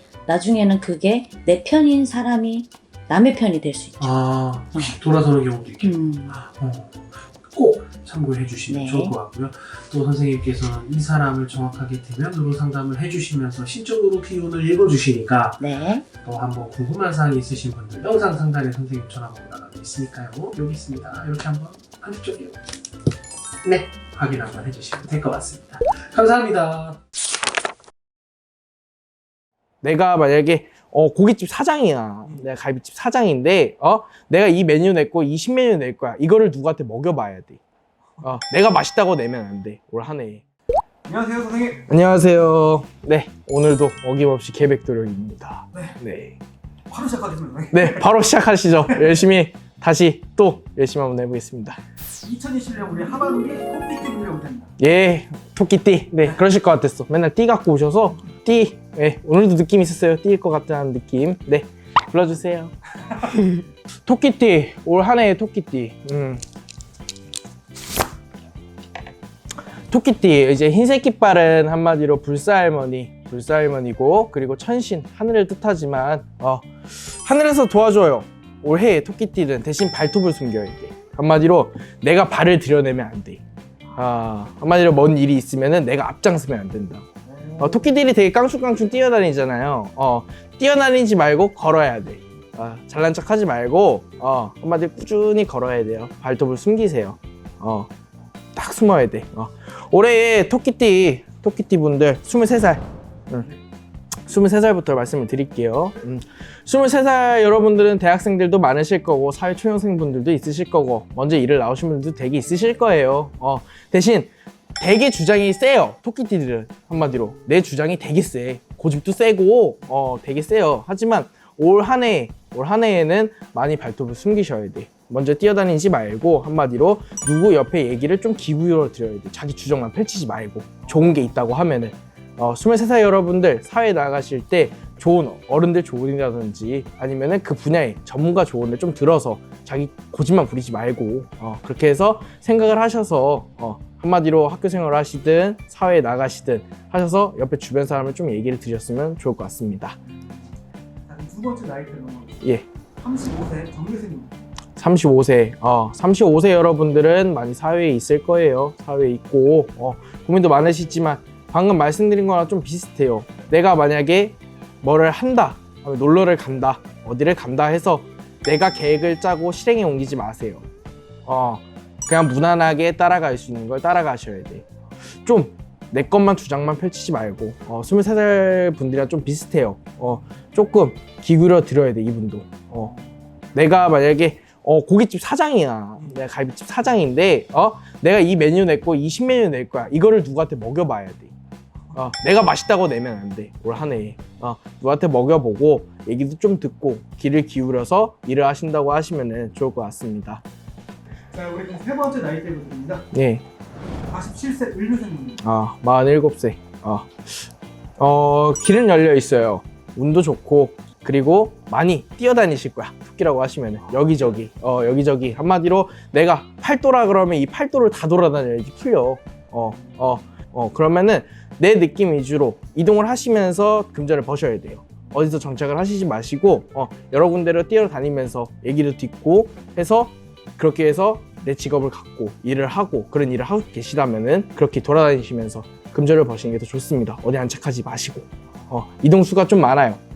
나중에는 그게 내 편인 사람이 남의 편이 될 수 있죠. 아, 돌아서는 경우도 있겠고. 음, 어, 꼭 참고해 주시면 네. 좋을 것 같고요. 또 선생님께서는 이 사람을 정확하게 대면으로 상담을 해주시면서 신적으로 기운을 읽어주시니까 네. 또 한번 궁금한 사항이 있으신 분들 영상 상단에 선생님 전화번호가 나가 있으니까요. 여기 있습니다. 이렇게 한번 한쪽이요. 네, 확인 한번 해주시면 될 것 같습니다. 감사합니다. 내가 만약에 어, 고깃집 사장이야. 내가 갈비집 사장인데, 어, 내가 이 메뉴 냈고, 이 신메뉴 낼 거야. 이거를 누구한테 먹여봐야 돼. 어, 내가 맛있다고 내면 안 돼. 올 한 해. 안녕하세요 선생님 안녕하세요. 네, 오늘도 어김없이 계획 도령입니다. 네. 바로 시작하겠습니다 선생님 네, 바로 시작하시죠. 열심히 다시 또 열심히 한번 해보겠습니다. 2021년 우리 하반기 콤피티 분려 오십니다 예, 토끼띠. 네, 그러실 것 같았어. 맨날 띠 갖고 오셔서 띠. 네, 오늘도 느낌 있었어요. 띠일 것 같다는 느낌. 네, 불러주세요. 토끼띠. 올 한 해의 토끼띠. 음. 토끼띠. 이제 흰색 깃발은 한마디로 불사할머니. 불사할머니고 그리고 천신 하늘을 뜻하지만 어, 하늘에서 도와줘요. 올해 토끼띠는 대신 발톱을 숨겨야 돼. 한마디로 내가 발을 들여내면 안 돼. 아, 한마디로 먼 일이 있으면은 내가 앞장서면 안 된다. 어, 토끼들이 되게 깡충깡충 뛰어다니잖아요. 어, 뛰어다니지 말고 걸어야 돼. 아, 잘난 척 하지 말고, 어, 한마디로 꾸준히 걸어야 돼요. 발톱을 숨기세요. 어, 딱 숨어야 돼. 어. 올해 토끼띠, 토끼띠 분들 23살. 응. 23살부터 말씀을 드릴게요. 음. 23살 여러분들은 대학생들도 많으실 거고 사회 초년생 분들도 있으실 거고 먼저 일을 나오신 분들도 되게 있으실 거예요. 어, 대신 되게 주장이 세요. 토끼띠들은 한마디로 내 주장이 되게 세. 고집도 세고 어, 되게 세요. 하지만 올 한 해, 올 한 해에는 많이 발톱을 숨기셔야 돼. 먼저 뛰어다니지 말고 한마디로 누구 옆에 얘기를 좀 기울여 드려야 돼. 자기 주장만 펼치지 말고 좋은 게 있다고 하면은 어, 23살 여러분들 사회에 나가실 때 좋은 어른들 조언이라든지 아니면은 그 분야의 전문가 조언을 좀 들어서 자기 고집만 부리지 말고 어, 그렇게 해서 생각을 하셔서 어, 한마디로 학교 생활을 하시든 사회에 나가시든 하셔서 옆에 주변 사람을 좀 얘기를 드렸으면 좋을 것 같습니다. 자 그럼 두 번째 나이 대로 넘어가겠습니다 예. 35세 정교생입니다 35세, 어, 35세 여러분들은 많이 사회에 있을 거예요. 사회에 있고, 어, 고민도 많으시지만, 방금 말씀드린 거랑 좀 비슷해요. 내가 만약에 뭐를 한다, 놀러를 간다, 어디를 간다 해서 내가 계획을 짜고 실행에 옮기지 마세요. 어, 그냥 무난하게 따라갈 수 있는 걸 따라가셔야 돼. 좀, 내 것만 주장만 펼치지 말고, 어, 23살 분들이랑 좀 비슷해요. 어, 조금 기울여 드려야 돼, 이분도. 어, 내가 만약에 어, 고깃집 사장이야. 내가 갈비집 사장인데, 어, 내가 이 메뉴 냈고 이 신메뉴 낼 거야. 이거를 누구한테 먹여봐야 돼. 어, 내가 맛있다고 내면 안 돼. 올 한 해에. 어, 누구한테 먹여보고 얘기도 좀 듣고 귀를 기울여서 일을 하신다고 하시면 좋을 것 같습니다. 자 우리 그럼 세 번째 나이대부터입니다 예. 47세 을묘생입니다 아, 47세. 어, 어, 길은 열려 있어요. 운도 좋고, 그리고 많이 뛰어다니실 거야. 토끼라고 하시면 여기저기, 어, 여기저기. 한마디로 내가 팔도라 그러면 이 팔도를 다 돌아다녀야지 풀려. 어, 어, 어, 그러면은 내 느낌 위주로 이동을 하시면서 금전을 버셔야 돼요. 어디서 정착을 하시지 마시고, 어, 여러 군데로 뛰어다니면서 얘기를 듣고 해서 그렇게 해서 내 직업을 갖고 일을 하고 그런 일을 하고 계시다면은 그렇게 돌아다니시면서 금전을 버시는 게 더 좋습니다. 어디 안착하지 마시고 어, 이동수가 좀 많아요.